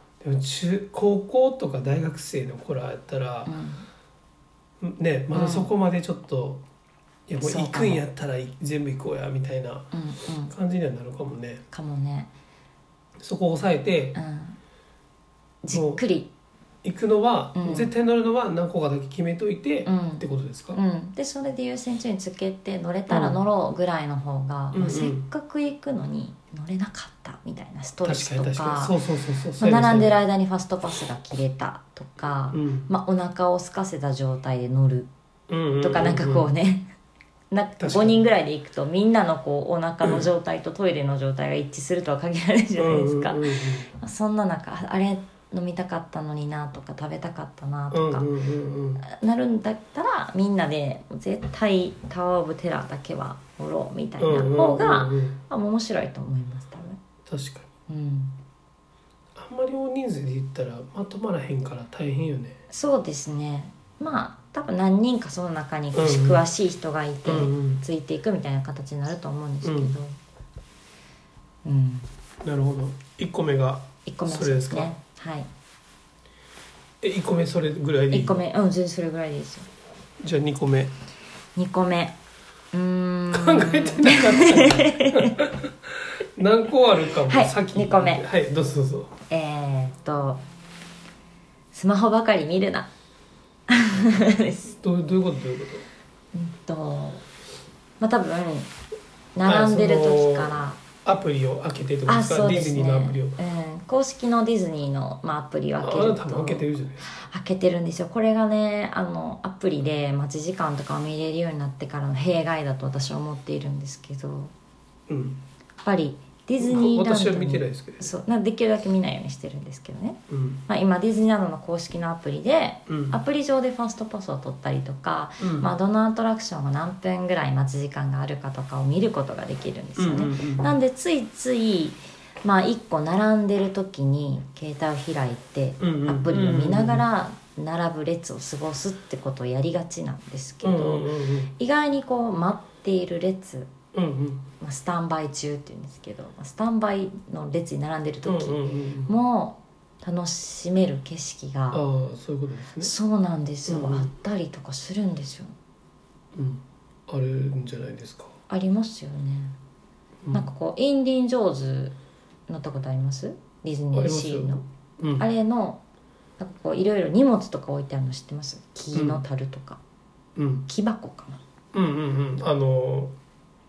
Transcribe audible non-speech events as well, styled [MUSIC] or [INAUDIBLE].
でも中高校とか大学生の頃やったらうん、ねまだそこまでちょっと、いやもうそう行かくもんやったらい全部行こうやみたいなうんうん感じにはなるかもねかもねそこを抑えてうんじっくり行くのは、うん絶対乗るのは何個かだけ決めといて、うっんてことですか、うん、でそれで優先順位つけて乗れたらうん乗ろうぐらいの方が、うんうんまあせっかく行くのに乗れなかったみたいなストレ確スかとにか確かにそうそうそうそう、まあ、並んでるら間にファストパスが切れたとか、うんまあ、お腹を空かせた状態で乗るうんうんうんうんとかなんかこうね、 [LAUGHS] なかに5人ぐらいで行くとみんなのこうお腹の状態とトイレの状態が一致するとは限らないじゃないですか、うんうんうんまあそんな中ああれ飲みたかったのになとか食べたかったなとか、うんうんうんうんなるんだったらみんなで絶対タワー・オブ・テラーだけは乗ろうみたいな方が、うんうんうんうんまあ、面白いと思います多分。確かにうんあんまり大人数で言ったらまとまらへんから大変よね。そうですねまあ多分何人かその中にこううんうん詳しい人がいて、ん、ついていくみたいな形になると思うんですけど、ううんんなるほど。一個目が1個目はそれですかねはいえ一個目それぐらいでいい。 1個目うん全然それぐらいでいいですよじゃあ二個目考2個目うーん [LAUGHS] えてなかったね。 [LAUGHS] 何個あるかもはい先に二個目はいどうぞどうぞ。えーっとスマホばかり見るなですどうどういうことどういうこうんとまあ多分並んでる時からアプリを開けてってことあですそかうデでィズすニねーのアプリをうん、公式のディズニーの、まあ、アプリをあ開けなるたも開けてるじゃないですか開けてるんですよこれがねあのアプリで待ち時間とかを見れるようになってからの弊害だと私は思っているんですけどやうんっぱりディズニーランドに私は見てないですけどそうなできるだけ見ないようにしてるんですけどね、うんまあ、今ディズニーランドの公式のアプリでうんアプリ上でファーストパスを取ったりとか、うんまあ、どのアトラクションが何分ぐらい待ち時間があるかとかを見ることができるんですよね、うんうんうんなんでついついまあ1個並んでる時に携帯を開いてうんうんアプリを見ながら並ぶ列を過ごすってことをやりがちなんですけうど、んうんうんうん意外にこう待っている列、うんうんまあ、スタンバイ中っていうんですけどまあスタンバイの列に並んでる時うんうんうんも楽しめる景色が、ああそういうことですねそうなんですよ、うんうんあったりとかするんですようんあれんじゃないですかありますよね、うなんかこう「インディ・ン・ジョーズ」乗ったことありますディズニーシーのうんあれのなんかこういろいろ荷物とか置いてあるの知ってます木の樽とか、うん木箱かうなんうんうんあの